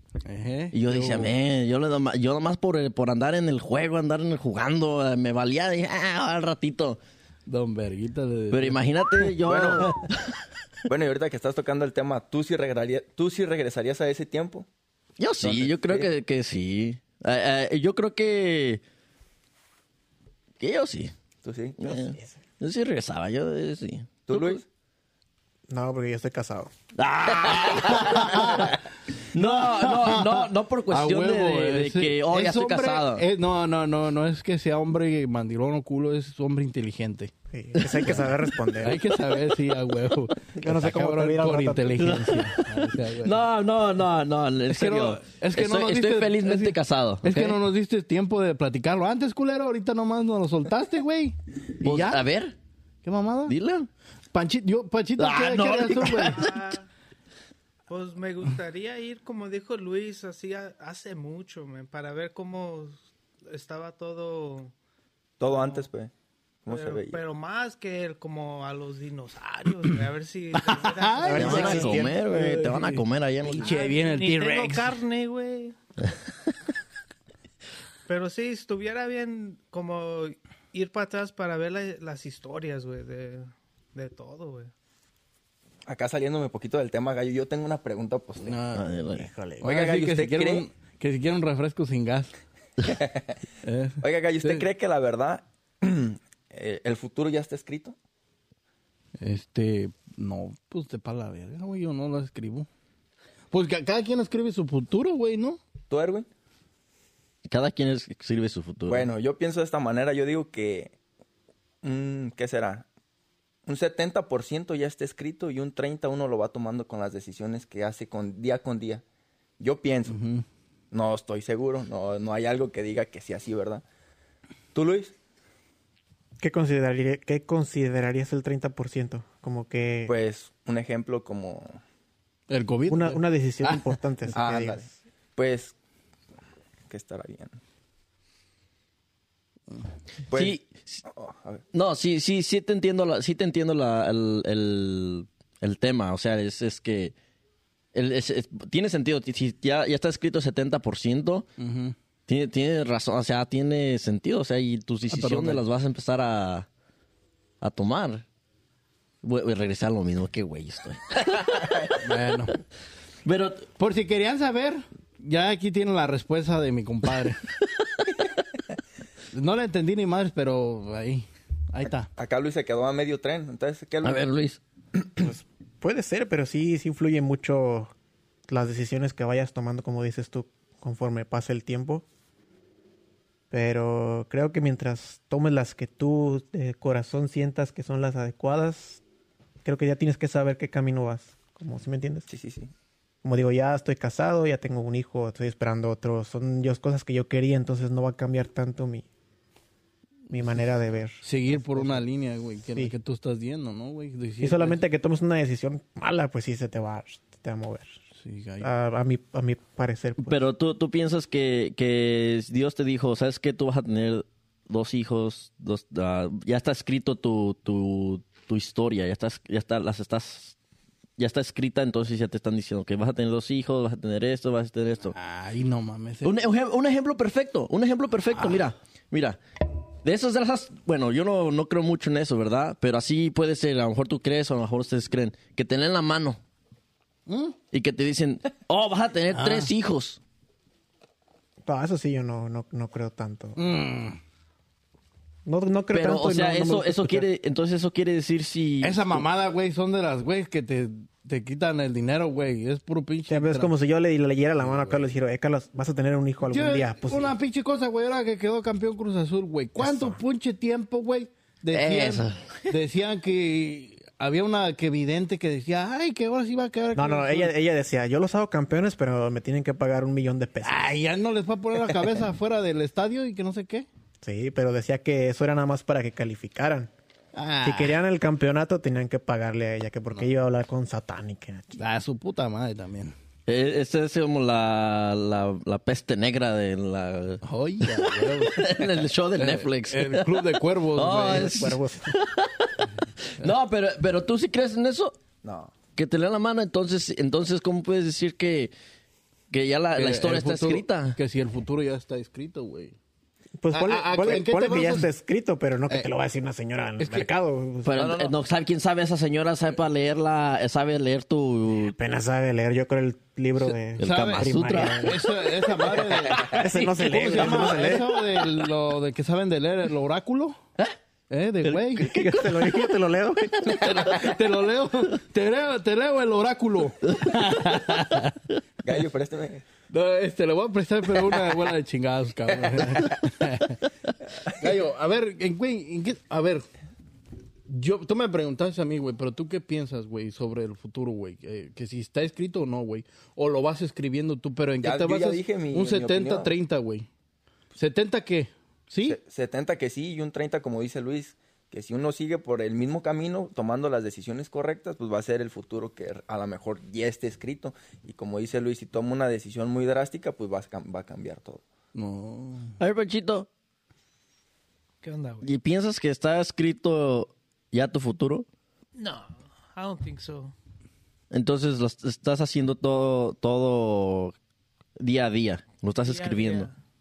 Ejé. Y yo decía, "Men, yo, le doma- yo nomás por, el- por andar en el juego, andar en el jugando, eh, me valía, dije, ah, al ratito. Don Verguita. le- Pero imagínate, yo... Bueno. Bueno, y ahorita que estás tocando el tema, ¿tú sí, regresarías, ¿tú sí regresarías a ese tiempo? Yo sí, Entonces, yo creo ¿sí? que, que sí. Eh, eh, yo creo que... Que yo sí. ¿Tú sí? Eh, yo sí regresaba, yo eh, sí. ¿Tú, Luis? No, porque yo estoy casado. No, no, no, no por cuestión de- huevo, de, de ese- que, oh, ya es estoy hombre- casado. es- no, no, no, no es que sea hombre mandilón o culo, es hombre inteligente. Sí, eso hay que saber responder. Hay que saber, sí, a huevo. Yo no sé cómo rato. inteligencia. Güey. No, no, no, no, en Es que no- es que no estoy, nos estoy diste- felizmente es- casado. Es que no nos diste tiempo de platicarlo antes, culero. Ahorita nomás nos lo soltaste, güey. ¿Y Pues, ya? A ver, ¿Qué mamada? dile. Panchito, yo, Panchito, Ah, ¿qué, no, qué tú, güey? Pues me gustaría ir, como dijo Luis, así a- hace mucho, man, para ver cómo estaba todo. Todo antes, pues. ¿Cómo se Pero, veía? pero más que el- como a los dinosaurios, güey, a ver si. Ay, ver Te si van a comer, güey. Te van a comer allá en los... Pinche viene el Ni tengo T-Rex. carne, güey. Pero sí, estuviera bien como ir para atrás para ver la- las historias, güey, de, de todo, güey. Acá saliéndome un poquito del tema, Gallo, yo tengo una pregunta pues, para usted. Ah, dile. Híjole. Oiga, Gallo, que ¿usted si quiere cree? un- que si quiere un refresco sin gas. Eh, Oiga, Gallo, ¿usted Sí. cree que la verdad, eh, el futuro ya está escrito? Este, no, pues de pa' la verga, güey, yo no lo escribo. Pues que cada quien escribe su futuro, güey, ¿no? ¿Tú, Erwin? Cada quien es- sirve su futuro. Bueno, yo pienso de esta manera. Yo digo que, mm, ¿qué será? Un 70% ya está escrito y un 30% uno lo va tomando con las decisiones que hace con día con día. Yo pienso. No estoy seguro. No, no hay algo que diga que sea así, ¿verdad? ¿Tú, Luis? ¿Qué, consideraría, ¿Qué considerarías el 30%? Como que Pues un ejemplo como... El COVID. una, una decisión importante. así Ah, que digas. Pues... ¿Qué estará bien? Pues, Sí, oh, ver. No, sí, sí, sí te entiendo, la, sí te entiendo la- el, el- el tema. O sea, es, es que el- es- es- tiene sentido. Si ya, ya está escrito 70%, Ujú. tiene, tiene razón. O sea, tiene sentido. O sea, y tus decisiones perdón. las vas a empezar a, a tomar. Voy, voy a regresar a lo mismo. Qué güey estoy. Bueno, Pero, por si querían saber, ya aquí tienen la respuesta de mi compadre. no le entendí ni más, pero ahí, ahí está. Acá Luis se quedó a medio tren. Entonces, ¿qué A Luis? ver, Luis. Pues puede ser, pero sí, sí influye mucho las decisiones que vayas tomando, como dices tú, conforme pasa el tiempo. Pero creo que mientras tomes las que tú de corazón sientas que son las adecuadas, creo que ya tienes que saber qué camino vas. Como si me entiendes. Sí, sí, sí. Como digo, ya estoy casado, ya tengo un hijo, estoy esperando otro. Son yo, cosas que yo quería, entonces no va a cambiar tanto mi, mi manera de ver. Seguir por una línea, güey, que, Sí. que tú estás viendo, ¿no, güey? Y solamente que tomes una decisión mala, pues sí se te va, se te va a mover. Sí, gallo. A, a mi, a mi parecer. pues. Pero tú, tú piensas que, que Dios te dijo, ¿sabes qué? Tú vas a tener dos hijos, dos, ah, ya está escrito tu, tu, tu historia, ya estás, ya está, las estás, ya está escrita, entonces ya te están diciendo que vas a tener dos hijos, vas a tener esto, vas a tener esto. Ay, no mames. Un, ejem- un ejemplo perfecto, un ejemplo perfecto, mira, mira. De esas de esas, bueno, yo no, no creo mucho en eso, ¿verdad? Pero así puede ser, a lo mejor tú crees o a lo mejor ustedes creen, que te leen la mano y que te dicen, oh, vas a tener tres hijos. No, eso sí yo no, no, no creo tanto. No, no creo Pero, tanto. o sea, no- eso, eso quiere, entonces eso quiere decir si... Esa mamada, güey, son de las güeyes que te, te quitan el dinero, güey. Es puro pinche. Es como si yo le, le leyera la mano a Carlos y dijera, eh, Carlos, vas a tener un hijo algún Yo- día. Pues, una pinche cosa, güey, ahora que quedó campeón Cruz Azul, güey. ¿Cuánto pinche tiempo, güey? Decían, Eso. decían que había una que evidente que decía, ay, que ahora sí va a quedar. no, no, Cruz Azul". ella, ella decía, yo los hago campeones, pero me tienen que pagar un millón de pesos. Ay, ya no les va a poner la cabeza afuera del estadio y que no sé qué. Sí, pero decía que eso era nada más para que calificaran. Ah, Si querían el campeonato, tenían que pagarle a ella, que porque iba a hablar con Satán y que... A su puta madre también. Eh, Esta es como la, la, la peste negra de la... Oye, en el show de Netflix. El Club de Cuervos, Oh, güey. es- Cuervos. No, pero, pero tú sí crees en eso. No. Que te leen la mano, entonces, entonces ¿cómo puedes decir que, que ya la, Que la historia está futuro- escrita? Que si el futuro ya está escrito, güey. Pues ¿A- ponle, a- a- ponle- en qué ponle te que ya está escrito, pero no que Eh, te lo va a decir una señora en el que- mercado. Pero No, no, no. eh, no, ¿sabe quién sabe? Esa señora sabe para leerla, eh, sabe leer tu... Apenas sabe leer, yo creo, el libro de El. Kama Sutra. Esa, esa madre de... Ese no se lee, ¿Cómo se llama se lee. eso de lo de que saben de leer el oráculo? ¿Eh? De güey. Te lo, yo te lo leo. te, lo, te lo leo. Te leo, te leo el oráculo. Gallo, préstame. No, este, le voy a prestar, pero una bola de chingados, cabrón. Gallo, a ver, en- güey, ¿en qué- a ver. Yo, tú me preguntaste a mí, güey, pero tú qué piensas, güey, sobre el futuro, güey? Eh, que si está escrito o no, güey. O lo vas escribiendo tú, pero ¿en Ya- qué te vas Un mi 70-30, güey. ¿70 qué? ¿Sí? Se- 70 que sí y un 30 como dice Luis. Que si uno sigue por el mismo camino, tomando las decisiones correctas, pues va a ser el futuro que a lo mejor ya esté escrito. Y como dice Luis, si toma una decisión muy drástica, pues va a, cam- va a cambiar todo. No. A ver, Panchito, ¿Qué onda, güey? ¿y piensas que está escrito ya tu futuro? No, I don't think so. Entonces lo est- estás haciendo todo, todo día a día, lo estás Día escribiendo. día.